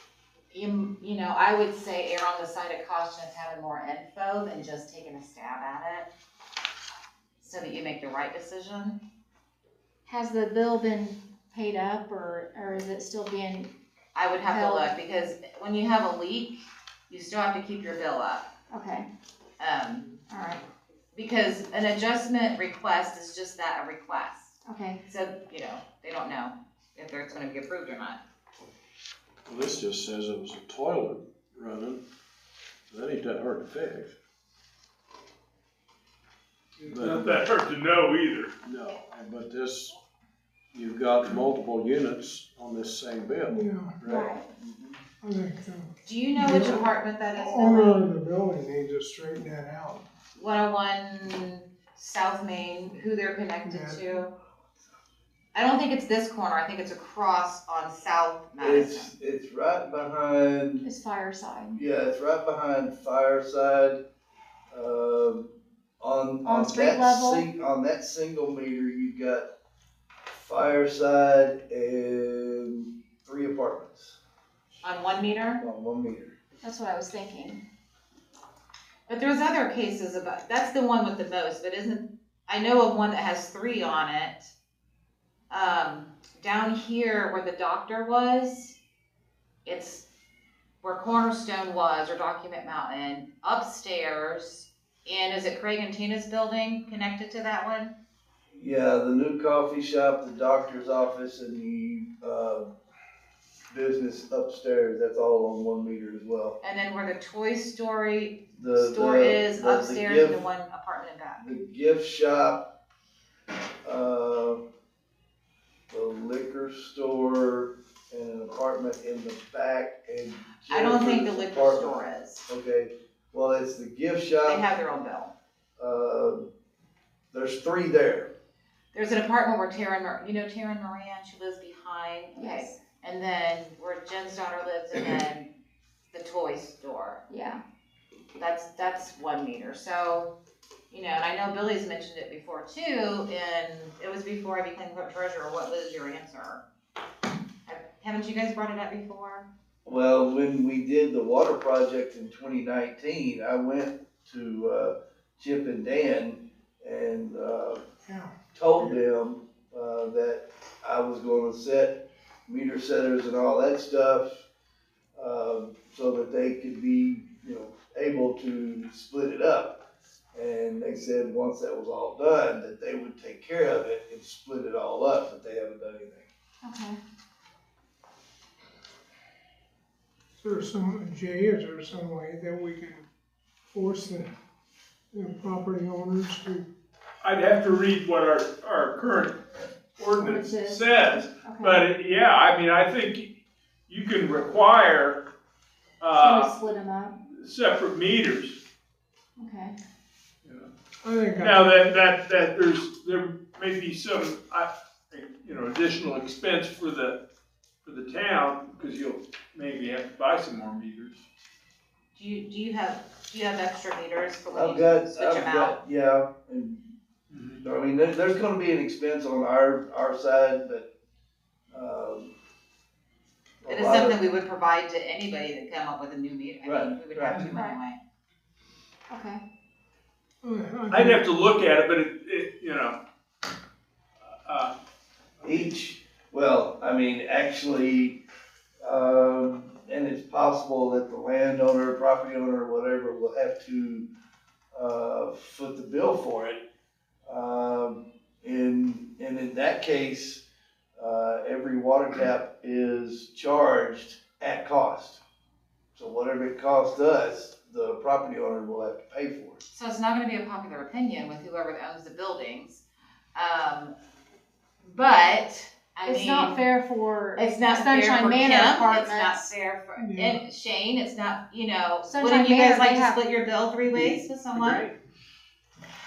you, you know, I would say err on the side of caution of having more info than just taking a stab at it, so that you make the right decision. has the bill been paid up or, or is it still being, I would have to Held. look because when you have a leak, you still have to keep your bill up. okay, Um, all right, because an adjustment request is just that, a request. okay. So, you know, they don't know if they're- it's gonna be approved or not. Well, This just says it was a toilet running, that ain't that hard to fix. It's Not that hard to know either. No, but this, you've got multiple units on this same bill, Yeah, right? I think so. Do you know which apartment that is? Owner of the building needs to straighten that out. One oh one South Main, who they're connected Yeah. to? I don't think it's this corner, I think it's across on South It's Madison. it's right behind It's fireside, yeah, it's right behind Fireside. Um, On on on street that level? sing- on that single meter, you've got Fireside and three apartments On one meter? on one meter. that's what I was thinking. But there's other cases about, that's the one with the most, but isn't, I know of one that has three on it. Um, down here where the doctor was, it's where Cornerstone was or Document Mountain, upstairs. And is it Craig and Tina's building connected to that one? Yeah, the new coffee shop, the doctor's office, and the uh, business upstairs. That's all on one meter as well. And then where the Toy Story The store the, is the- the upstairs gift- and the one apartment in back. the gift shop, uh, the liquor store, and an apartment in the back. And I don't think the liquor Jennifer's apartment. store is. Okay, well, it's the gift They shop. have their own bill. Uh, there's three there. There's an apartment where Taryn, Mor- you know Taryn Moran, she lives behind. Okay. Yes, And then where Jen's daughter lives and then the toy store. yeah, That's, that's one meter. So, you know, and I know Billy's mentioned it before too, and it was before I became clerk treasurer. What was your answer? Haven't you guys brought it up before? Well, when we did the water project in 2019, I went to uh, Chip and Dan and uh, Yeah, told them uh, that I was going to set meter setters and all that stuff um, so that they could be, you know, able to split it up. And they said once that was all done, that they would take care of it and split it all up, but they haven't done anything. okay. is there some, Jay, is there some way that we can force the, the property owners to? I'd have to read what our, our current ordinance Which is- says, okay. but yeah, I mean, I think you can require, Can we uh, split them up? separate meters. Okay, I think, I- Now, that, that, that there's, there may be some, I, you know, additional expense for the, for the town, because you'll maybe have to buy some more meters. Do you, do you have, do you have extra meters for when I've you got, switch I've them out? got, yeah, and I mean, there, there's gonna be an expense on our, our side, but, um. a It is lot of- something we would provide to anybody that come up with a new meter. I mean, Right, we would have right. to anyway. okay. I I'd think, have to look at it, but it, it, you know, uh, Each, well, I mean, actually, um, and it's possible that the landowner, property owner, whatever, will have to, uh, foot the bill for it. Um, and, and in that case, uh, every water tap is charged at cost. So whatever it costs us, the property owner will have to pay for it. So it's not gonna be a popular opinion with whoever owns the buildings. Um, but, I mean. It's not fair for It's not fair Sunshine for Kim, Manor it's not apartments. fair for, Yeah. and Shane, it's not, you know, Sunshine wouldn't you guys Manor, like they to have- split your bill three ways with someone?